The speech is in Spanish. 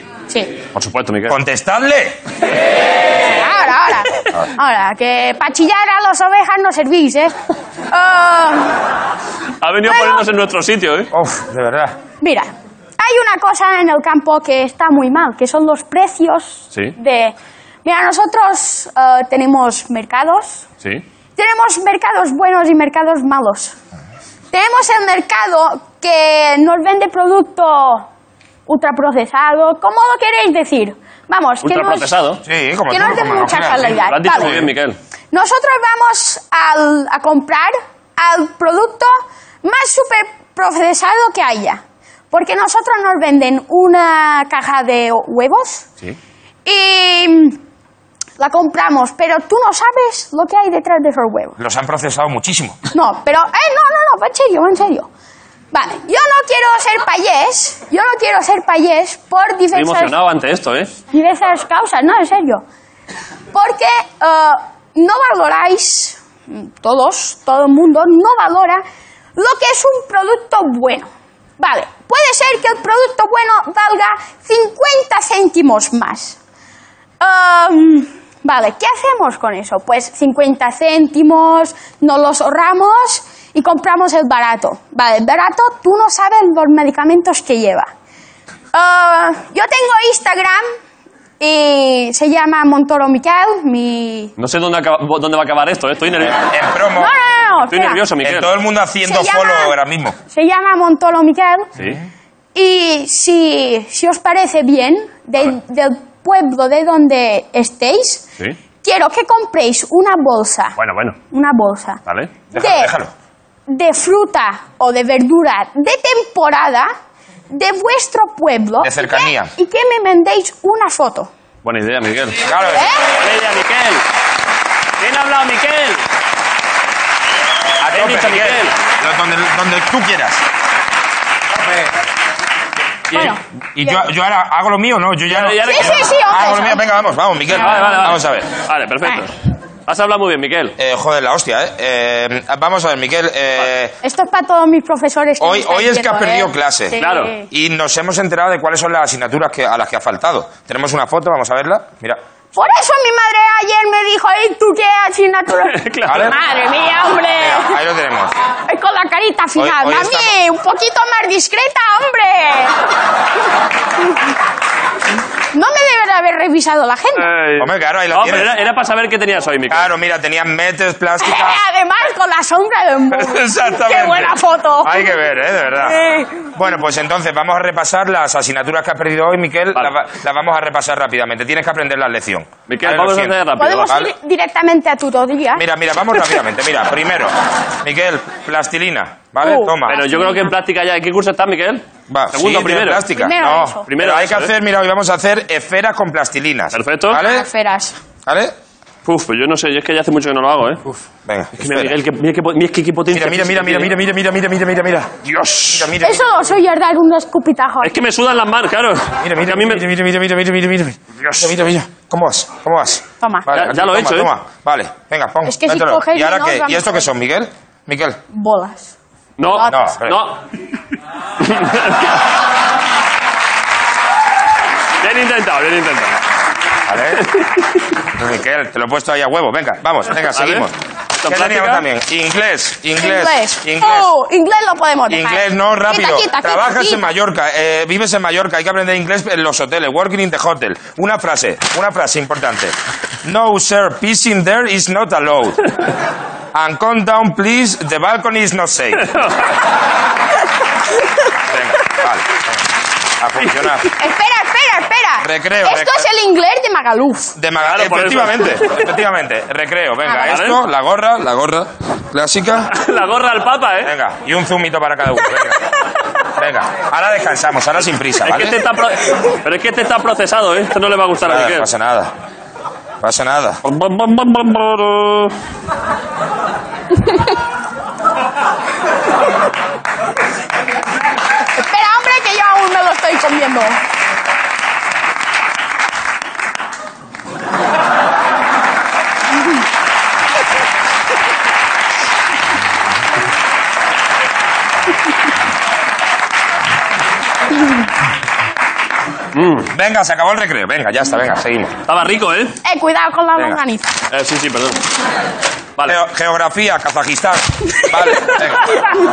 Sí. Por supuesto, Miquel. ¡Contestadle! Ahora, ahora. Ah. Ahora, que para chillar a las ovejas no servís, ¿eh? Ah, Ha venido a Bueno. ponernos en nuestro sitio, ¿eh? Uf, de verdad. mira, hay una cosa en el campo que está muy mal, que son los precios Sí. de... Mira, nosotros ah, tenemos mercados, Sí. tenemos mercados buenos y mercados malos. Tenemos el mercado que nos vende producto ultraprocesado, ¿cómo lo queréis decir? Vamos, que no es- Ultraprocesado. Sí, como que tú, no es de como mucha quieras, sí. calidad. Lo has dicho Vale. muy bien, Miquel. Nosotros vamos al- a comprar al producto más super procesado que haya. Porque nosotros nos venden una caja de huevos Sí. y la compramos, pero tú no sabes lo que hay detrás de esos huevos. Los han procesado muchísimo. No, pero... Eh, no, no, no, va en serio, va en serio. Vale, yo no quiero ser payés, yo no quiero ser payés por Estoy diversas emocionado ante esto, ¿eh? diversas causas, no, en serio. Porque eh, no valoráis, mm, todos, todo el mundo, no valora lo que es un producto bueno. Vale, puede ser que el producto bueno valga 50 céntimos más. Am, vale, ¿qué hacemos con eso? Pues 50 céntimos, nos los ahorramos y compramos el barato. Vale, el barato, tú no sabes los medicamentos que lleva. Ah, yo tengo Instagram y se llama Montoro Miquel, mi... No sé dónde, acaba- dónde va a acabar esto, ¿eh? estoy nervioso. En promo. No, no, no, no, Estoy espera. nervioso, En Miguel. todo el mundo haciendo Se llama- follow ahora mismo. Se llama Montoro Miquel Eh. Sí. y si, si os parece bien, de- del pueblo de donde estéis, Sí. quiero que compréis una bolsa, Bueno, bueno, una bolsa vale. Déjalo, déjalo. de fruta o de verdura de temporada de vuestro pueblo De cercanía. y que, y que me mandéis una foto. ¿Eh? Buena idea, Miguel. Claro, ¿Eh? Buena idea, Miguel. ¿Quién ha hablado, Miguel? a Bien tope, dicho, Miguel. Miguel. Lo- Donde, donde tú quieras. Y- Bueno, Y yo, yo ahora hago lo mío, ¿no? Yo ya. Ya, no- ya le- Sí, sí, sí, hombre, Hago lo mío, hombre. venga, vamos, vamos, Miguel. Vale, vale, vale. Vamos a ver. Vale, perfecto. Has hablado muy bien, Miguel. Eh, joder, la hostia, ¿eh? Eh, Vamos a ver, Miguel. eh, Esto es para todos mis profesores. que Hoy- me están hoy es que has viendo, perdido ¿eh? clase. Claro. Y nos hemos enterado de cuáles son las asignaturas que, a las que ha faltado. Tenemos una foto, vamos a verla. Mira. Por eso mi madre ayer me dijo, ¿y tú qué asignatura? Claro. Madre mía, hombre. Mira, ahí lo tenemos. Ay, Con la carita final. hoy Mami, estamos- un poquito más discreta, hombre. no me debería haber revisado la agenda. Ay. Hombre, claro, ahí la No, tienes. pero era, era para saber qué tenías hoy, Miguel. Claro, mira, tenían metes, plásticas. Además, con la sombra de un búho. Eh, Exactamente. Qué buena foto. Hay que ver, ¿eh? De verdad. Bueno, pues entonces vamos a repasar las asignaturas que has perdido hoy, Miquel. Vale. Las, va- las vamos a repasar rápidamente. Tienes que aprender la lección. Miguel, Ahí lo vamos a siento. hacer rápido. Podemos va. vale. ir directamente a ¿Ah? tutoría. Mira, mira, vamos rápidamente. Mira, primero, Miquel, plastilina. ¿Vale? Uh, Toma. Pero yo creo que en plástica ya. ¿En qué curso estás, Miguel? Va, Segundo, sí, de primero. plástica. Primero no, eso. primero hay que eso, ¿eh? hacer, mira, hoy vamos a hacer esferas con plastilinas. Perfecto. ¿Vale? Esferas. ¿Vale? Uf, pues yo no sé, yo es que ya hace mucho que no lo hago, ¿eh? Venga. Es que mira, esfera. Miguel, que, mira, qué, po- mira, qué- qué potencia. Mira, mira, mira, física mira, mira, tiene. este mira, mira, mira, mira, mira, mira. Dios. Mira, mira, Eso lo soy a dar unos escupitajos. ¿eh? Es que me sudan las manos, claro. Mira, Porque mira, a mí mira, me- mira, mira, mira, mira, mira, mira, mira, Mira, mira, mira. ¿Cómo vas? ¿Cómo vas? Toma. Ya- ya lo he toma, hecho, ¿eh? toma. Vale, venga, pon. Es que si mételo. coges ¿Y ahora y no, qué? vamos ¿Y esto a qué ver. son, Miguel? Miguel, Bolas. No, No, no. espera. bien intentado, bien intentado. vale. Miguel, te lo he puesto ahí a huevo. Venga, vamos, venga, seguimos. Esto ¿Qué en teníamos práctica. también? Inglés, inglés, Inglés. inglés. Oh, inglés lo podemos dejar. Inglés no, rápido. Quita, quita, quita, Trabajas quita. en Mallorca, eh, vives en Mallorca, hay que aprender inglés en los hoteles. Working in the hotel. Una frase, una frase importante. No, sir, pissing there is not allowed. And come down, please, the balcony is not safe. Venga, vale. A funcionar. Espera, espera, espera. Recreo, Esto recreo. es el inglés de Magaluf. De Magaluf, por eso. efectivamente, efectivamente. Recreo, venga, Ah, vale. esto, la gorra, la gorra clásica. La gorra al papa, ¿eh? Venga, y un zumito para cada uno. Venga, venga. ahora descansamos, ahora sin prisa, Es ¿vale? que este está pro- Pero es que este está procesado, ¿eh? Esto no le va a gustar a Nada, Miguel. pasa nada. Pasa nada. Bom, bom, bom, bom, bom, bom. Espera, hombre, que yo aún me lo estoy comiendo. Eh, Venga, se acabó el recreo. Venga, ya está, venga, seguimos. Estaba rico, ¿eh? Eh, cuidado con la Venga. longaniza. Eh, Sí, sí, perdón. Vale. Geo- geografía, Kazajistán. Vale, venga.